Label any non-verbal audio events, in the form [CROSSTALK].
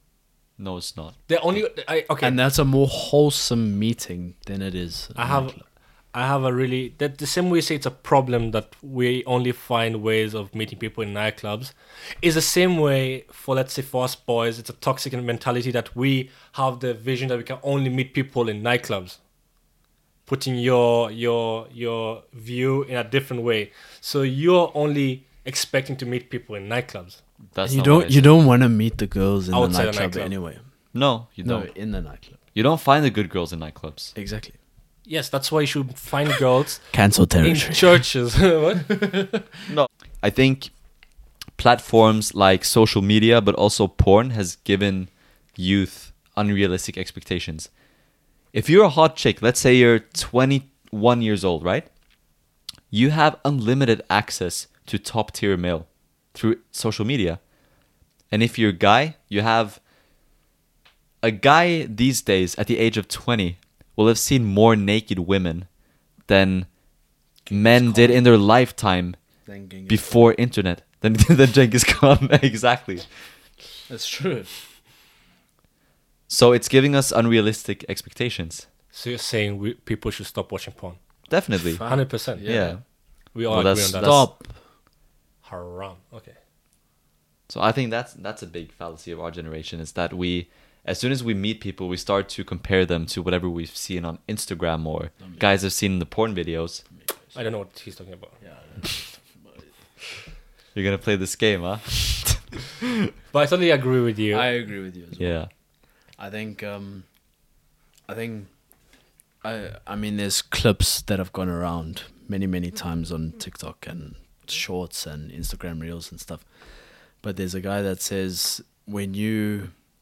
No, it's not. The only I, okay. And that's a more wholesome meeting than it is. a I have, nightclub. I have a really that the same way you say it's a problem that we only find ways of meeting people in nightclubs, is the same way for let's say for us boys, it's a toxic mentality that we have the vision that we can only meet people in nightclubs. Putting your your your view in a different way, so you're only expecting to meet people in nightclubs. That's not what And you I don't you said. don't want to meet the girls in Outside the the nightclub, nightclub. anyway. No, you No, don't. in the nightclub. You don't find the good girls in nightclubs. Exactly. Yes, that's why you should [LAUGHS] find girls Cancel in territory. churches. [LAUGHS] what? I think platforms like social media, but also porn, has given youth unrealistic expectations. If you're a hot chick, let's say you're 21 years old, right? You have unlimited access to top tier male through social media. And if you're a guy, you have a guy these days at the age of 20 will have seen more naked women than men did in their lifetime before internet than [LAUGHS] than Genghis Khan. [LAUGHS] exactly. That's true. So it's giving us unrealistic expectations. So you're saying we, people should stop watching porn? Definitely. Fuck. Hundred percent. Yeah. Yeah. We all Well, agree that's- on that. that's- Stop. Haram. Okay. So I think that's that's a big fallacy of our generation is that we as soon as we meet people we start to compare them to whatever we've seen on Instagram or guys have seen in the porn videos. I don't know what he's talking about. You're gonna play this game, huh? [LAUGHS] But I totally agree with you. I agree with you as well. Yeah. I think um I think I I mean there's clips that have gone around many, many times on TikTok and shorts and Instagram reels and stuff. But there's a guy that says when you